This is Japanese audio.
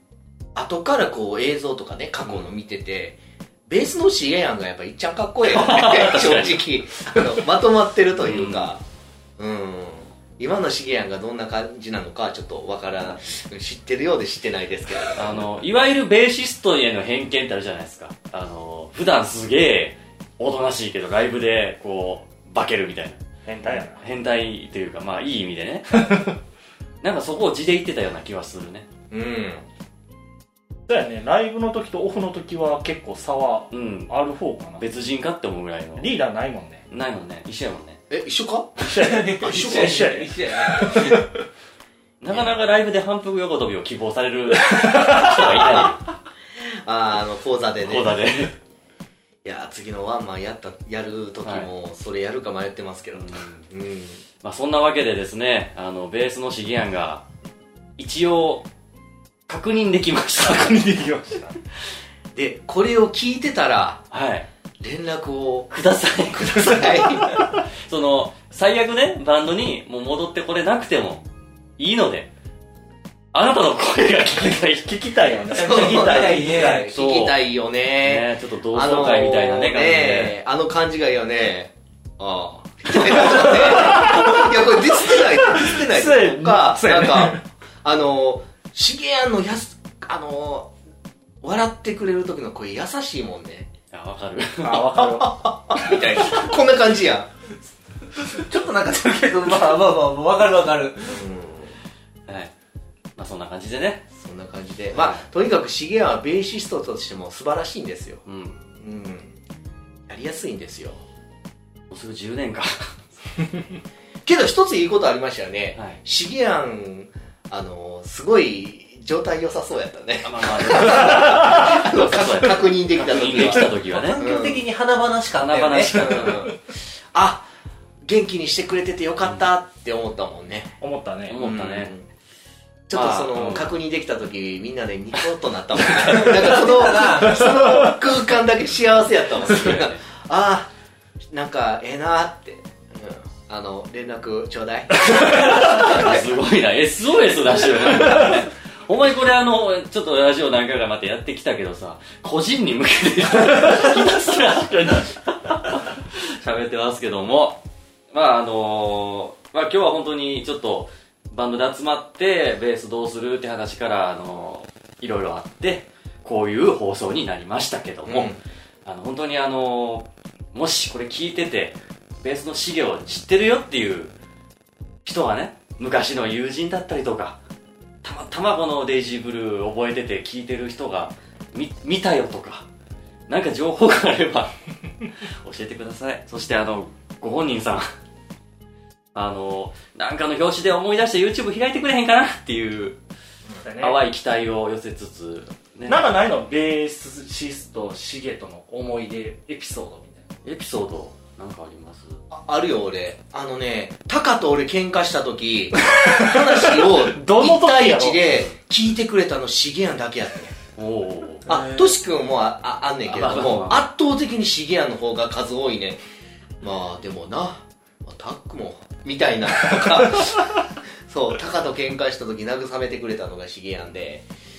後からこう映像とかね過去の見てて、ベースのシゲアンがやっぱいっちゃんかっこええよね正直あのまとまってるというかうん、今のシゲアンがどんな感じなのかちょっとわからん知ってるようで知ってないですけどあの、いわゆるベーシストへの偏見ってあるじゃないですか。あの、普段すげえ、おとなしいけど、ライブで、こう、化けるみたいな。変態やな 変態というか、まあ、いい意味でね。なんかそこを地で言ってたような気はするね。うんそうやねライブの時とオフの時は結構差はうん。ある方かな別人かって思うぐらいの。リーダーないもんねないもんね。一緒やもんね。え一緒か一緒やね一緒一緒や一緒や一緒やななかなかライブで反復横跳びを希望され る人があーあの講座いで ない。ね講座で。いやー次のワンマンやったやる時もそれやるか迷ってますけど、うんまあそんなわけでですね、あの、ベースのシゲアンが、一応、確認できました。確認できましたでこれを聞いてたらはい。連絡をください。くださいその、最悪ね、バンドにもう戻ってこれなくてもいいので、あなたの声が聞きたい。ね聞きたいよねそう聞きたいねそう聞きたいよねちょっと同窓会みたいなね、あのー感じで。ねあの感じがいいよねああ いやこれディスってないディスってないそうやねとかそうやなんねかあのーしげやんのやすあのー笑ってくれる時の声優しいもんねあ、わかる。あわかみたいなこんな感じやんちょっとなんかだけどまあまあまあわかるわかる はい。まあそんな感じでね。そんな感じで、まあ、とにかくシゲアはベーシストとしても素晴らしいんですよ。うん。もうん。やりやすいんですよ。うすぐ10 年か。けど一ついいことありましたよね。はいシゲアン、あの、すごい状態良さそうやった ね。まあま あのか確認できた確時認できたは。時は環 ね。境的に華々しかったよね華々しかったうんあ、元気にしてくれててよかったって思ったもんね。る思ったね思ったね。ちょっとそまあうのん確認できた時みんなでニコッとなったも んねなんかそのその空間だけ幸せやった もんねああなんかええなーって、うん、あの連絡ちょうだいすごいな、SOS 出してるな。お前これあの、ちょっとラジオ何回かまたやってきたけどさ、個人に向けてひたすら喋ってますけども、まああのまあ今日は本当にちょっとバンドで集まって、ベースどうするって話から、あのいろいろあって、こういう放送になりましたけども、うんあの本当にあのもしこれ聞いてて、ベースの資料を知ってるよっていう人がね、昔の友人だったりとか、たまたまこのデイジーブルー覚えてて聞いてる人が、み、見たよとか、なんか情報があれば、教えてください。そしてあの、ご本人さん、あの、なんかの表紙で思い出して YouTube 開いてくれへんかなっていう、淡い淡い期待を寄せつつ、ね、なんかないのベースシストシゲとの思い出エピソードみたいなエピソード、なんかありますああるよ俺あのねタカと俺喧嘩した時話をどの1対時やろ1で聞いてくれたのシゲアンだけやったねおお。あへートシ君もあああんねんけれどもあまあ圧倒的にシゲアンの方が数多いねまあでもな、まあタックもみたいなとかそうタカと喧嘩した時慰めてくれたのがシゲアンで